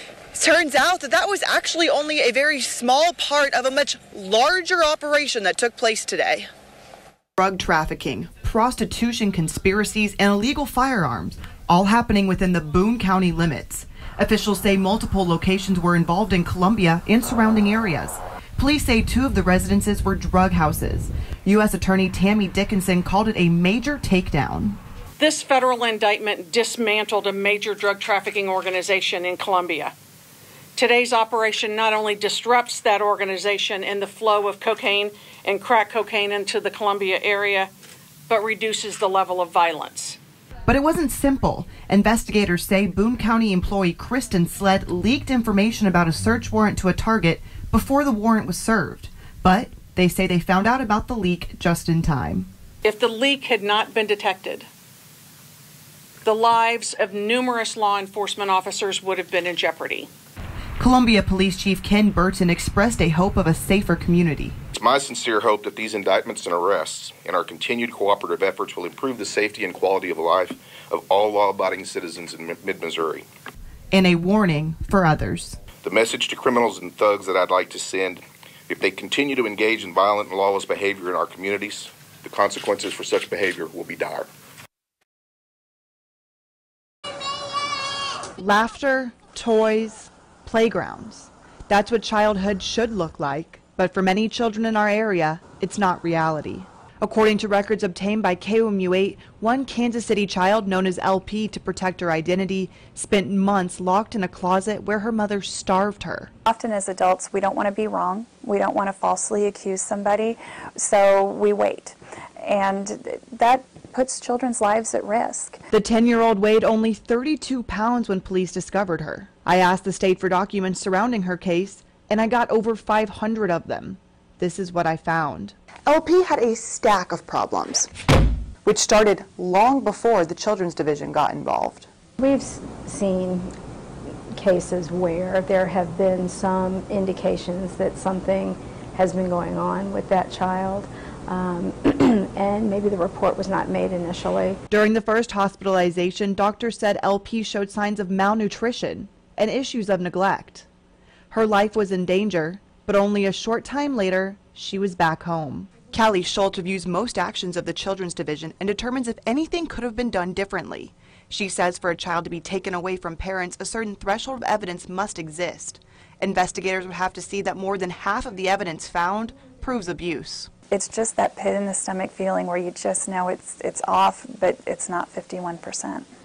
Turns out that that was actually only a very small part of a much larger operation that took place today. Drug trafficking, prostitution conspiracies, and illegal firearms, all happening within the Boone County limits. Officials say multiple locations were involved in Columbia and surrounding areas. Police say two of the residences were drug houses. U.S. Attorney Tammy Dickinson called it a major takedown. This federal indictment dismantled a major drug trafficking organization in Columbia. Today's operation not only disrupts that organization and the flow of cocaine and crack cocaine into the Columbia area, but reduces the level of violence. But it wasn't simple. Investigators say Boone County employee Kristen Sled leaked information about a search warrant to a target before the warrant was served. But they say they found out about the leak just in time. If the leak had not been detected, the lives of numerous law enforcement officers would have been in jeopardy. Columbia Police Chief Ken Burton expressed a hope of a safer community. It's my sincere hope that these indictments and arrests and our continued cooperative efforts will improve the safety and quality of life of all law abiding citizens in mid Missouri. And a warning for others. The message to criminals and thugs that I'd like to send if they continue to engage in violent and lawless behavior in our communities, the consequences for such behavior will be dire. Laughter, toys, playgrounds. That's what childhood should look like, but for many children in our area, it's not reality. According to records obtained by KOMU 8, one Kansas City child known as LP to protect her identity spent months locked in a closet where her mother starved her. Often as adults, we don't want to be wrong. We don't want to falsely accuse somebody, so we wait. And that puts children's lives at risk. The 10-year-old weighed only 32 pounds when police discovered her. I asked the state for documents surrounding her case, and I got over 500 of them. This is what I found. LP had a stack of problems, which started long before the Children's Division got involved. We've seen cases where there have been some indications that something has been going on with that child um, and maybe the report was not made initially. During the first hospitalization, doctors said LP showed signs of malnutrition and issues of neglect. Her life was in danger, but only a short time later, she was back home. Callie Schultz reviews most actions of the Children's Division and determines if anything could have been done differently. She says for a child to be taken away from parents, a certain threshold of evidence must exist. Investigators would have to see that more than half of the evidence found proves abuse it's just that pit in the stomach feeling where you just know it's it's off, but it's not 51%.